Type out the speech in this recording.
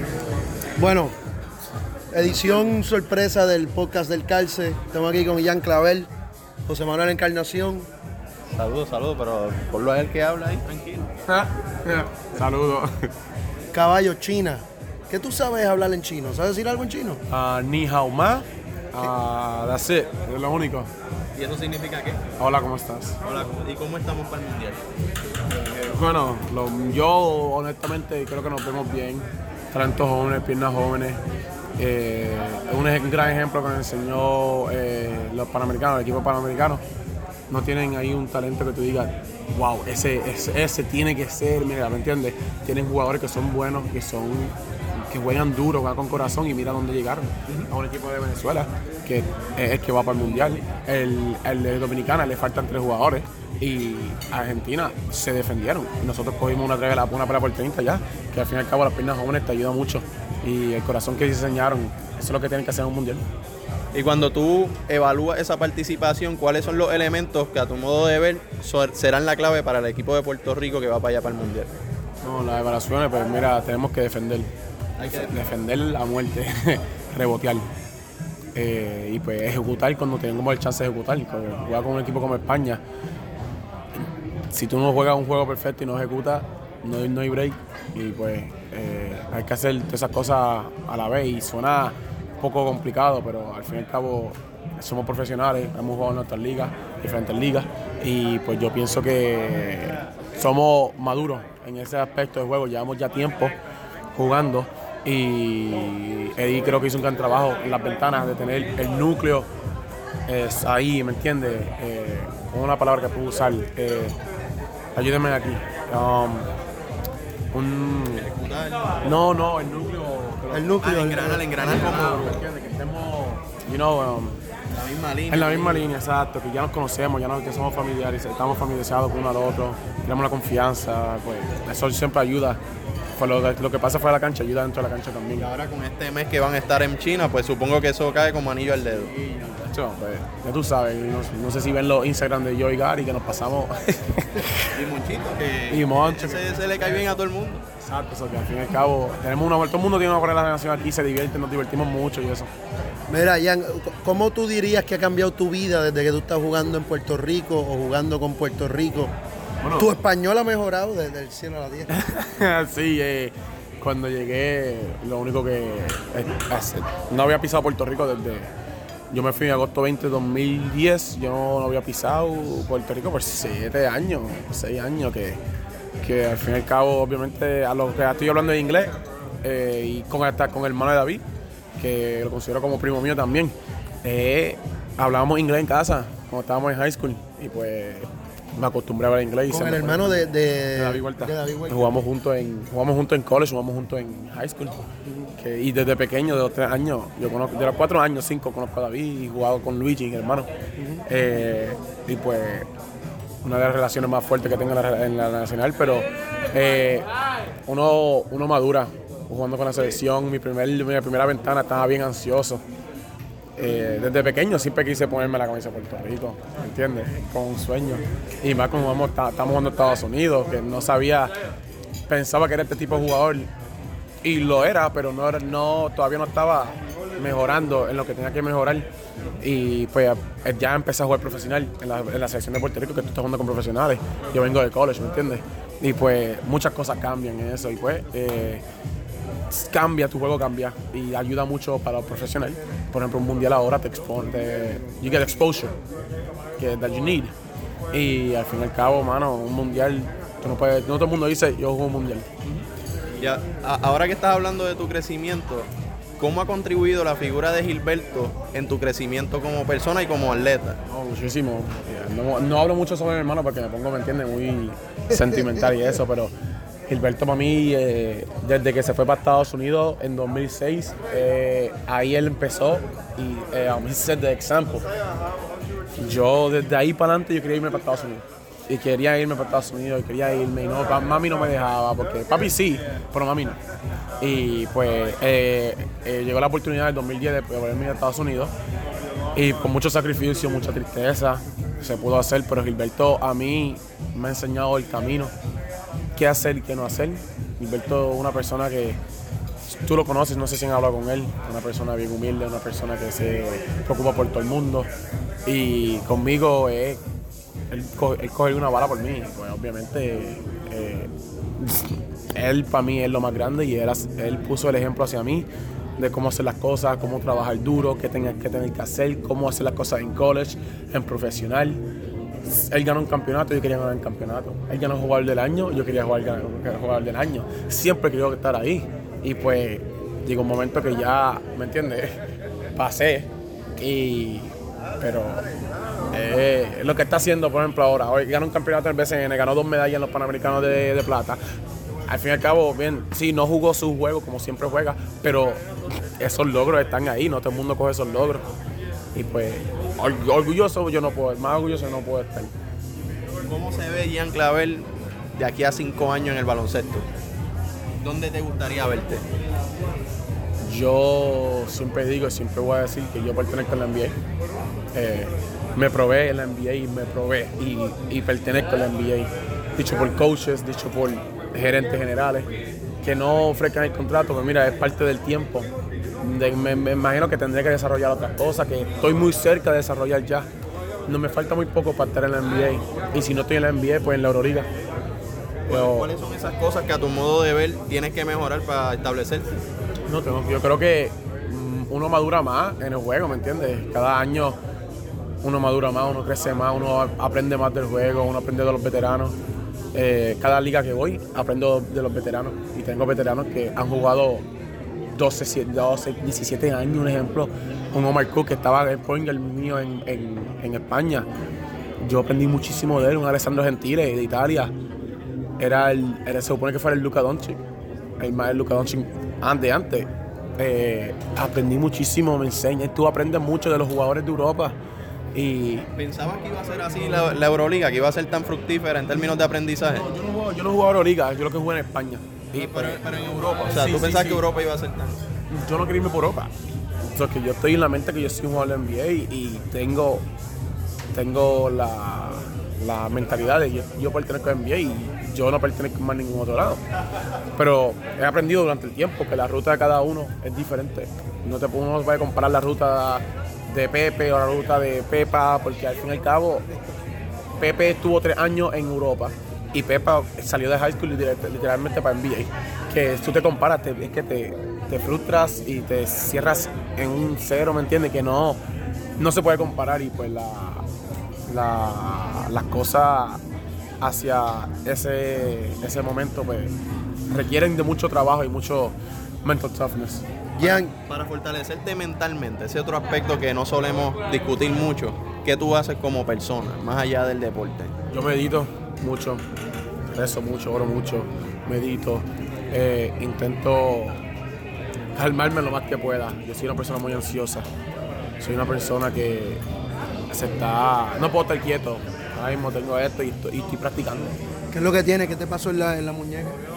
Bueno, edición sorpresa del podcast del Calce. Estamos aquí con Ian Clavel, José Manuel Encarnación. Saludos, saludos, pero por lo a él que habla ahí, tranquilo. Saludos. Caballo China. ¿Qué tú sabes hablar en chino? ¿Sabes decir algo en chino? Uh, ni hao ma. Uh, that's it. Es lo único. ¿Y eso significa qué? Hola, ¿cómo estás? Hola, ¿y cómo estamos para el mundial? Eh, bueno, lo- yo honestamente creo que nos vemos bien. Talentos jóvenes, piernas jóvenes. Eh, un, un gran ejemplo que nos enseñó eh, los panamericanos, el equipo panamericano. No tienen ahí un talento que tú digas, wow, ese, ese, ese tiene que ser, mira, ¿me entiendes? Tienen jugadores que son buenos, que son que juegan duro, juegan con corazón y mira dónde llegaron. A un equipo de Venezuela que es el que va para el mundial. El, el de Dominicana le faltan tres jugadores y Argentina se defendieron. Y nosotros cogimos una, tres- una pelea por 30 ya, que al fin y al cabo las piernas jóvenes te ayudan mucho. Y el corazón que diseñaron, eso es lo que tienen que hacer en un mundial. Y cuando tú evalúas esa participación, ¿cuáles son los elementos que a tu modo de ver serán la clave para el equipo de Puerto Rico que va para allá para el mundial? No, las evaluaciones, pues mira, tenemos que defender. Hay que defender a muerte, rebotear. Eh, y pues ejecutar cuando tengamos el chance de ejecutar. Jugar con un equipo como España, si tú no juegas un juego perfecto y no ejecutas, no, no hay break. Y pues eh, hay que hacer todas esas cosas a la vez. Y suena un poco complicado, pero al fin y al cabo somos profesionales, hemos jugado en nuestras ligas, diferentes ligas. Y pues yo pienso que somos maduros en ese aspecto de juego. Llevamos ya tiempo jugando y Eddie creo que hizo un gran trabajo en las ventanas de tener el núcleo es ahí, ¿me entiendes? Eh, una palabra que puedo usar. eh, ayúdenme aquí. Um, un, no, no, el núcleo. El núcleo. Ah, engranar, engranar como ¿Me entiendes? Que estemos, you know, um, la misma línea. en la misma línea, exacto, que ya nos conocemos, ya nos, que somos familiares, estamos familiarizados con uno al otro, tenemos la confianza, pues eso siempre ayuda. Pues lo, que- lo que pasa fuera de la cancha ayuda dentro de la cancha también. Y ahora con este mes que van a estar en China, pues supongo que eso cae como anillo al dedo. Chacho, pues, ya tú sabes, no, no sé si ven los Instagram de yo y Gary que nos pasamos. Y Monchito, que Y Moncho. ese se le cae bien a todo el mundo. Exacto, eso que al fin y al cabo tenemos una todo el mundo tiene una buena relación aquí, se divierte, nos divertimos mucho y eso. Mira, Ian, ¿cómo tú dirías que ha cambiado tu vida desde que tú estás jugando en Puerto Rico o jugando con Puerto Rico? Bueno. Tu español ha mejorado desde el cielo a la tierra. sí, eh, cuando llegué, lo único que. eh, no había pisado Puerto Rico desde. Yo me fui en agosto 20 de 2010. Yo no, no había pisado Puerto Rico por siete años, seis años, que, que al fin y al cabo, obviamente, a lo que estoy hablando en inglés eh, y con, hasta con el hermano de David, que lo considero como primo mío también. hablábamos inglés en casa cuando estábamos en high school y pues me acostumbré a hablar inglés. Con el hermano de, de, De David Huerta. de David Huerta. Jugamos juntos en, jugamos juntos en college, jugamos juntos en high school. Que- y desde pequeño, de los tres años, yo conozco, de los cuatro años, cinco, conozco a David y jugado con Luigi, mi hermano. Eh, y pues, una de las relaciones más fuertes que tengo en la, en la nacional, pero eh, uno, uno madura jugando con la selección. Mi, primer, mi primera ventana estaba bien ansioso. Eh, desde pequeño siempre quise ponerme la camisa de Puerto Rico, ¿me entiendes? Con un sueño. Y más como vamos, ta- estamos jugando en Estados Unidos, que no sabía, pensaba que era este tipo de jugador y lo era, pero no, no todavía no estaba mejorando en lo que tenía que mejorar. Y pues eh, ya empecé a jugar profesional en la, en la selección de Puerto Rico, que tú estás jugando con profesionales. Yo vengo de college, ¿me entiendes? Y pues muchas cosas cambian en eso. Y pues eh, cambia, tu juego cambia y ayuda mucho para los profesionales. Por ejemplo, un mundial ahora te expone, te, you get exposure que that you need. Y al fin y al cabo, mano, un mundial, tú no puedes, no todo el mundo dice yo juego un mundial. Ya, a- ahora que estás hablando de tu crecimiento, ¿cómo ha contribuido la figura de Gilberto en tu crecimiento como persona y como atleta? No, muchísimo. No, no hablo mucho sobre mi hermano porque me pongo, me entiende, muy sentimental y eso, pero Gilberto para mí, eh, desde que se fue para Estados Unidos en 2006, eh, ahí él empezó y eh, um, he set the example. Yo desde ahí para adelante yo quería irme para Estados Unidos. y quería irme para Estados Unidos, y quería irme, y no, mami no me dejaba, porque papi sí, pero mami no. Y pues llegó la oportunidad en el 2010 de poderme ir a Estados Unidos, y con mucho sacrificio, mucha tristeza, se pudo hacer, pero Gilberto a mí me ha enseñado el camino, qué hacer y qué no hacer. Gilberto una persona que tú lo conoces, no sé si han hablado con él, una persona bien humilde, una persona que se preocupa por todo el mundo. Y conmigo es, él, co- él coge una bala por mí. Pues obviamente eh, él para mí es lo más grande y él, puso el ejemplo hacia mí de cómo hacer las cosas, cómo trabajar duro, qué tenía que tener que hacer, cómo hacer las cosas en college, en profesional. Él ganó un campeonato, yo quería ganar el campeonato. Él ganó jugador del año, yo quería jugar jugador del año. Siempre quería estar ahí. Y pues llegó un momento que ya, ¿me entiendes? Pasé. Y, pero eh, lo que está haciendo, por ejemplo, ahora, hoy ganó un campeonato en el BCN, ganó dos medallas en los Panamericanos de, de plata. Al fin y al cabo, bien, sí, no jugó su juego como siempre juega, pero esos logros están ahí, no todo el mundo coge esos logros. Y pues, or- orgulloso yo no puedo, más orgulloso no puedo estar. ¿Cómo se ve Gian Clavel de aquí a cinco años en el baloncesto? ¿Dónde te gustaría verte? Yo siempre digo, siempre voy a decir que yo pertenezco a la NBA. Eh, me probé en la NBA y me probé y, y pertenezco a la NBA. Dicho por coaches, dicho por gerentes generales, que no ofrezcan el contrato, pero mira, es parte del tiempo. De- me, me imagino que tendré que desarrollar otras cosas, que estoy muy cerca de desarrollar ya. No me falta muy poco para estar en la NBA. Y si no estoy en la NBA, pues en la Euroliga. Pero- ¿Cuáles son esas cosas que a tu modo de ver tienes que mejorar para establecerte? No, tengo- yo creo que mm, uno madura más en el juego, ¿me entiendes? Cada año uno madura más, uno crece más, uno aprende más del juego, uno aprende de los veteranos. Eh, cada liga que voy aprendo de los veteranos y tengo veteranos que han jugado 12, sie- 12 17 años, un ejemplo, un Omar Cook que estaba en point guard mío en, en- en España. Yo aprendí muchísimo de él, un Alessandro Gentile de Italia. Era el, era, se supone que fuera el Luca Doncic, el más el Luca Doncic antes, antes. Eh, aprendí muchísimo, me enseña. Tú aprendes mucho de los jugadores de Europa. Y ¿Pensabas que iba a ser así la, la Euroliga, que iba a ser tan fructífera en términos de aprendizaje? yo no juego, yo no Euroliga, yo lo que juego en España. Pero, pero en Europa. O sea, Sí, ¿tú sí, pensabas sí. que Europa iba a ser tan...? yo no quería irme por Europa. O sea, que yo estoy en la mente que yo soy un jugador de NBA y, tengo, tengo la, la mentalidad de yo, yo pertenezco a NBA y yo no pertenezco más a ningún otro lado. Pero he aprendido durante el tiempo que la ruta de cada uno es diferente. No te uno no puede comparar la ruta de Pepe o la ruta de Pepa, porque al fin y al cabo Pepe estuvo tres años en Europa y Pepa salió de high school literal- literalmente para NBA. Que tú te comparas, te- es que te, te frustras y te cierras en un cero, ¿me entiendes? Que no, no se puede comparar y pues la, la- las cosas hacia ese, ese momento pues requieren de mucho trabajo y mucho mental toughness. Gian, Para fortalecerte mentalmente, ese otro aspecto que no solemos discutir mucho, ¿qué tú haces como persona, más allá del deporte? Yo medito mucho, rezo mucho, oro mucho, medito, eh, intento calmarme lo más que pueda. Yo soy una persona muy ansiosa, soy una persona que se está, no puedo estar quieto. Ahora mismo tengo esto y estoy, y estoy practicando. ¿qué es lo que tiene? ¿Qué te pasó en la, en la muñeca?